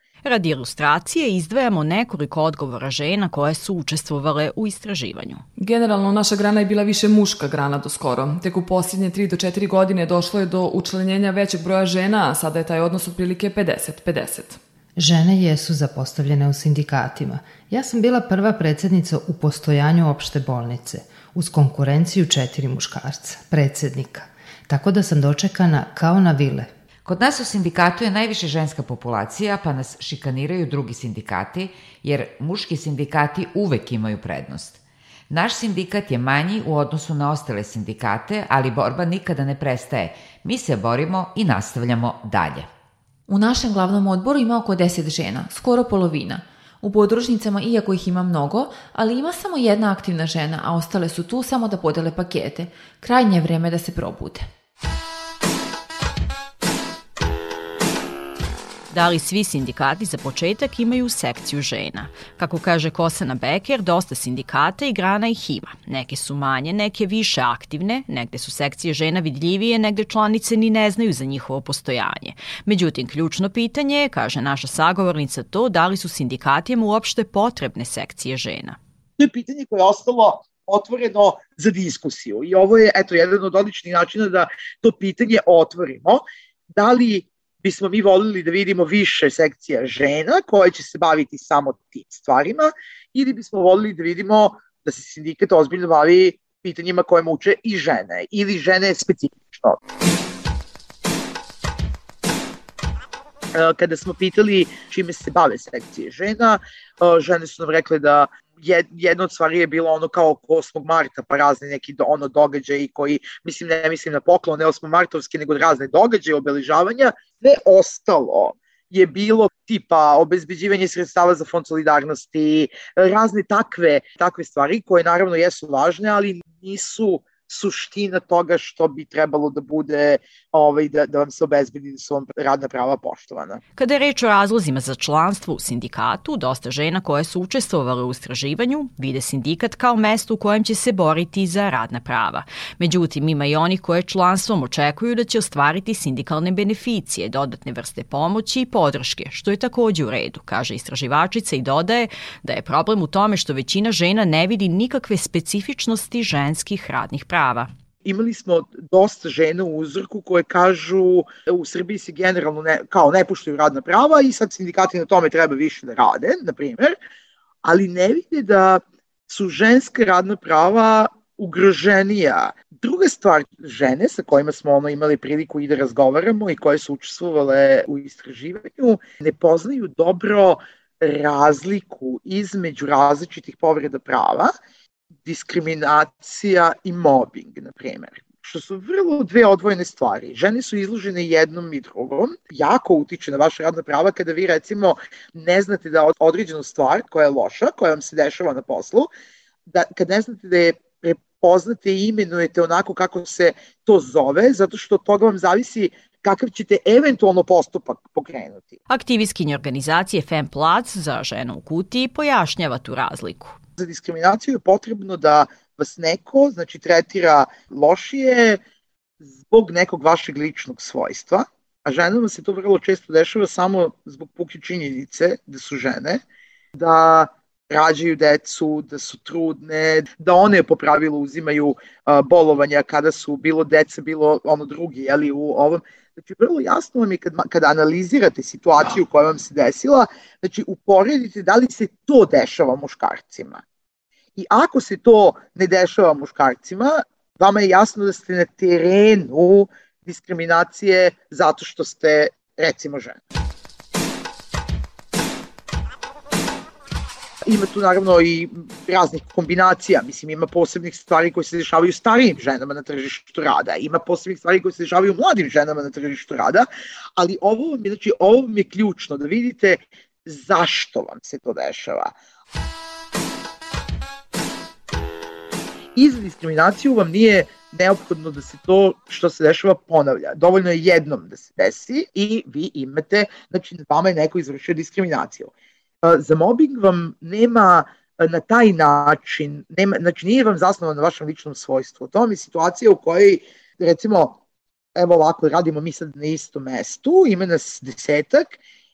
Radi ilustracije izdvajamo nekoliko odgovora žena koje su učestvovale u istraživanju. Generalno, naša grana je bila više muška grana do skoro. Tek u posljednje 3 do 4 godine došlo je do učlanjenja većeg broja žena, a sada je taj odnos otprilike 50-50. Žene jesu zapostavljene u sindikatima. Ja sam bila prva predsednica u postojanju opšte bolnice, uz konkurenciju četiri muškarca, predsednika. Tako da sam dočekana kao na vile. Kod nas u sindikatu je najviše ženska populacija, pa nas šikaniraju drugi sindikati, jer muški sindikati uvek imaju prednost. Naš sindikat je manji u odnosu na ostale sindikate, ali borba nikada ne prestaje. Mi se borimo i nastavljamo dalje. U našem glavnom odboru ima oko 10 žena, skoro polovina. U podružnicama, iako ih ima mnogo, ali ima samo jedna aktivna žena, a ostale su tu samo da podele pakete. Krajnje je vreme da se probude. Da li svi sindikati za početak imaju sekciju žena? Kako kaže Kosana Beker, dosta sindikata i grana ih ima. Neke su manje, neke više aktivne, negde su sekcije žena vidljivije, negde članice ni ne znaju za njihovo postojanje. Međutim, ključno pitanje je, kaže naša sagovornica, to da li su sindikatijama uopšte potrebne sekcije žena. To je pitanje koje je ostalo otvoreno za diskusiju i ovo je eto jedan od odličnih načina da to pitanje otvorimo. Da li bismo mi volili da vidimo više sekcija žena koje će se baviti samo tim stvarima ili bismo volili da vidimo da se sindikat ozbiljno bavi pitanjima koje muče i žene ili žene specifično. Kada smo pitali čime se bave sekcije žena, žene su nam rekle da jedna od stvari je bilo ono kao 8. marta, pa razne neki do, ono događaji koji, mislim, ne mislim na poklon, ne 8. martovski, nego razne događaje, obeležavanja, sve ostalo je bilo tipa obezbeđivanje sredstava za fond solidarnosti, razne takve, takve stvari koje naravno jesu važne, ali nisu suština toga što bi trebalo da bude ovaj, da, da vam se obezbedi da su vam radna prava poštovana. Kada je reč o razlozima za članstvo u sindikatu, dosta žena koje su učestvovale u istraživanju vide sindikat kao mesto u kojem će se boriti za radna prava. Međutim, ima i onih koje članstvom očekuju da će ostvariti sindikalne beneficije, dodatne vrste pomoći i podrške, što je takođe u redu, kaže istraživačica i dodaje da je problem u tome što većina žena ne vidi nikakve specifičnosti ženskih radnih prava prava. Imali smo dosta žena u uzorku koje kažu u Srbiji se generalno ne, kao ne puštaju radna prava i sad sindikati na tome treba više da rade, na primjer, ali ne vide da su ženska radna prava ugroženija. Druga stvar, žene sa kojima smo ono imali priliku i da razgovaramo i koje su učestvovale u istraživanju, ne poznaju dobro razliku između različitih povreda prava diskriminacija i mobbing, na primjer što su vrlo dve odvojene stvari. Žene su izložene jednom i drugom. Jako utiče na vaše radna prava kada vi recimo ne znate da određenu stvar koja je loša, koja vam se dešava na poslu, da kad ne znate da je prepoznate i imenujete onako kako se to zove, zato što od toga vam zavisi kakav ćete eventualno postupak pokrenuti. Aktivistkinja organizacije FemPlac za ženu u kutiji pojašnjava tu razliku za diskriminaciju je potrebno da vas neko, znači, tretira lošije zbog nekog vašeg ličnog svojstva, a ženama se to vrlo često dešava samo zbog puke činjenice da su žene, da rađaju decu, da su trudne, da one po pravilu uzimaju bolovanja kada su bilo deca, bilo ono drugi, jeli, u ovom. Znači, vrlo jasno vam je kad, kad analizirate situaciju koja vam se desila, znači, uporedite da li se to dešava muškarcima. I ako se to ne dešava muškarcima, vama je jasno da ste na terenu diskriminacije zato što ste, recimo, žena. Ima tu naravno i raznih kombinacija, mislim ima posebnih stvari koje se dešavaju starijim ženama na tržištu rada, ima posebnih stvari koje se dešavaju mladim ženama na tržištu rada, ali ovo vam je, znači, ovo vam je ključno da vidite zašto vam se to dešava. I za diskriminaciju vam nije neophodno da se to što se dešava ponavlja. Dovoljno je jednom da se desi i vi imate, znači vama je neko izvršio diskriminaciju. Za mobbing vam nema na taj način, nema, znači nije vam zasnovan na vašem ličnom svojstvu. To vam je situacija u kojoj, recimo, evo ovako, radimo mi sad na istom mestu, ima nas desetak